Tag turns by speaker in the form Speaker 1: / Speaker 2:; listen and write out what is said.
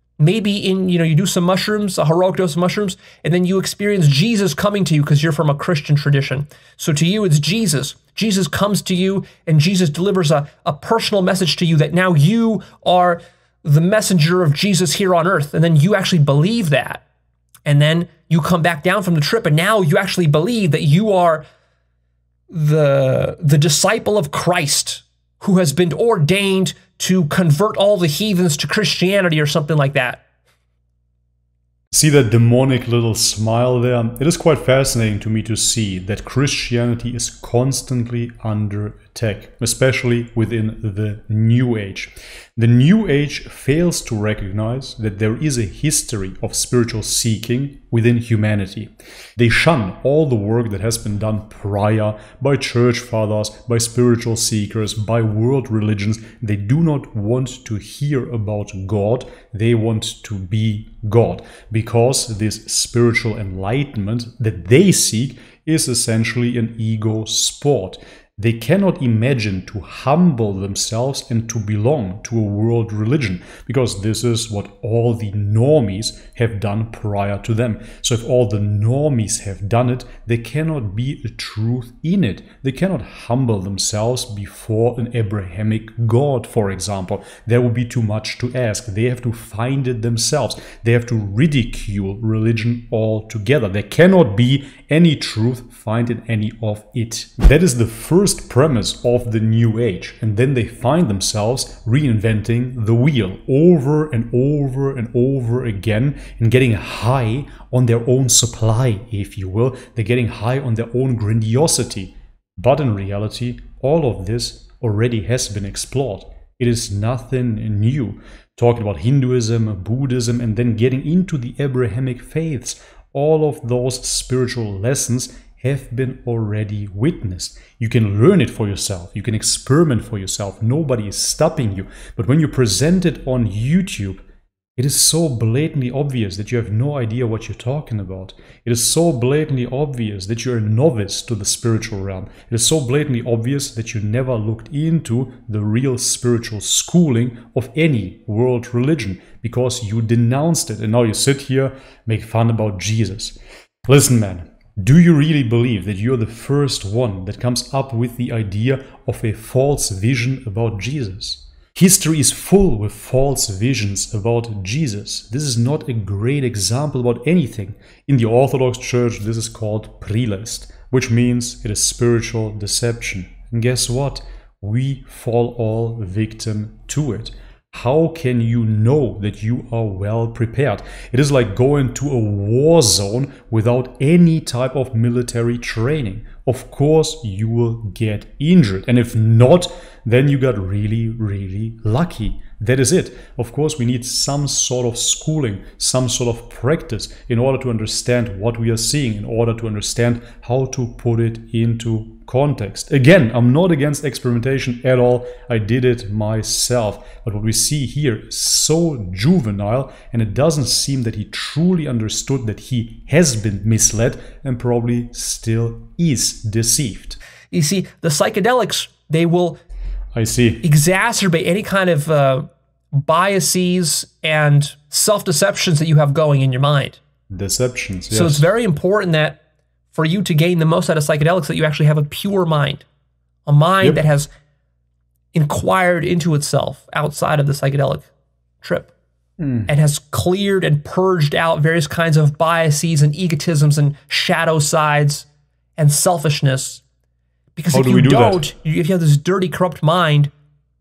Speaker 1: maybe in you know you do some mushrooms a heroic dose of mushrooms and then you experience jesus coming to you because you're from a christian tradition. So to you it's jesus. Jesus comes to you and jesus delivers a, a personal message to you that now you are the messenger of jesus here on earth. And then you actually believe that. And then you come back down from the trip and now you actually believe that you are the the disciple of christ who has been ordained to convert all the heathens to Christianity or something like that.
Speaker 2: See that demonic little smile there? It is quite fascinating to me to see that Christianity is constantly under attack, especially within the New Age. The New Age fails to recognize that there is a history of spiritual seeking within humanity. They shun all the work that has been done prior by church fathers, by spiritual seekers, by world religions. They do not want to hear about God, they want to be God, because this spiritual enlightenment that they seek is essentially an ego sport. They cannot imagine to humble themselves and to belong to a world religion, because this is what all the normies have done prior to them. So, if all the normies have done it, there cannot be a truth in it. They cannot humble themselves before an Abrahamic God, for example. There would be too much to ask. They have to find it themselves. They have to ridicule religion altogether. There cannot be any truth find in any of it. That is the first premise of the New Age, and then they find themselves reinventing the wheel over and over and over again and getting high on their own supply, if you will. They're getting high on their own grandiosity. But in reality, all of this already has been explored. It is nothing new. Talking about Hinduism, Buddhism, and then getting into the Abrahamic faiths all of those spiritual lessons have been already witnessed. You can learn it for yourself. You can experiment for yourself. Nobody is stopping you. But when you present it on YouTube, It is so blatantly obvious that you have no idea what you're talking about. It is so blatantly obvious that you're a novice to the spiritual realm. It is so blatantly obvious that you never looked into the real spiritual schooling of any world religion because you denounced it and now you sit here, make fun about Jesus. Listen, man, do you really believe that you're the first one that comes up with the idea of a false vision about Jesus? History is full with false visions about Jesus. This is not a great example about anything. In the Orthodox Church, this is called prelest, which means it is spiritual deception. And guess what? We fall all victim to it. How can you know that you are well prepared? It is like going to a war zone without any type of military training. Of course, you will get injured. And if not, then you got really, really lucky. That is it. Of course, we need some sort of schooling, some sort of practice in order to understand what we are seeing, in order to understand how to put it into context. Again, I'm not against experimentation at all. I did it myself. But what we see here is so juvenile, and it doesn't seem that he truly understood that he has been misled and probably still is deceived.
Speaker 1: You see, the psychedelics, they will
Speaker 2: I see.
Speaker 1: Exacerbate any kind of uh, biases and self deceptions that you have going in your mind.
Speaker 2: Deceptions. Yes.
Speaker 1: So it's very important that for you to gain the most out of psychedelics, that you actually have a pure mind, a mind yep. that has inquired into itself outside of the psychedelic trip. Mm. And has cleared and purged out various kinds of biases and egotisms and shadow sides and selfishness because How if do you do not if you have this dirty, corrupt mind,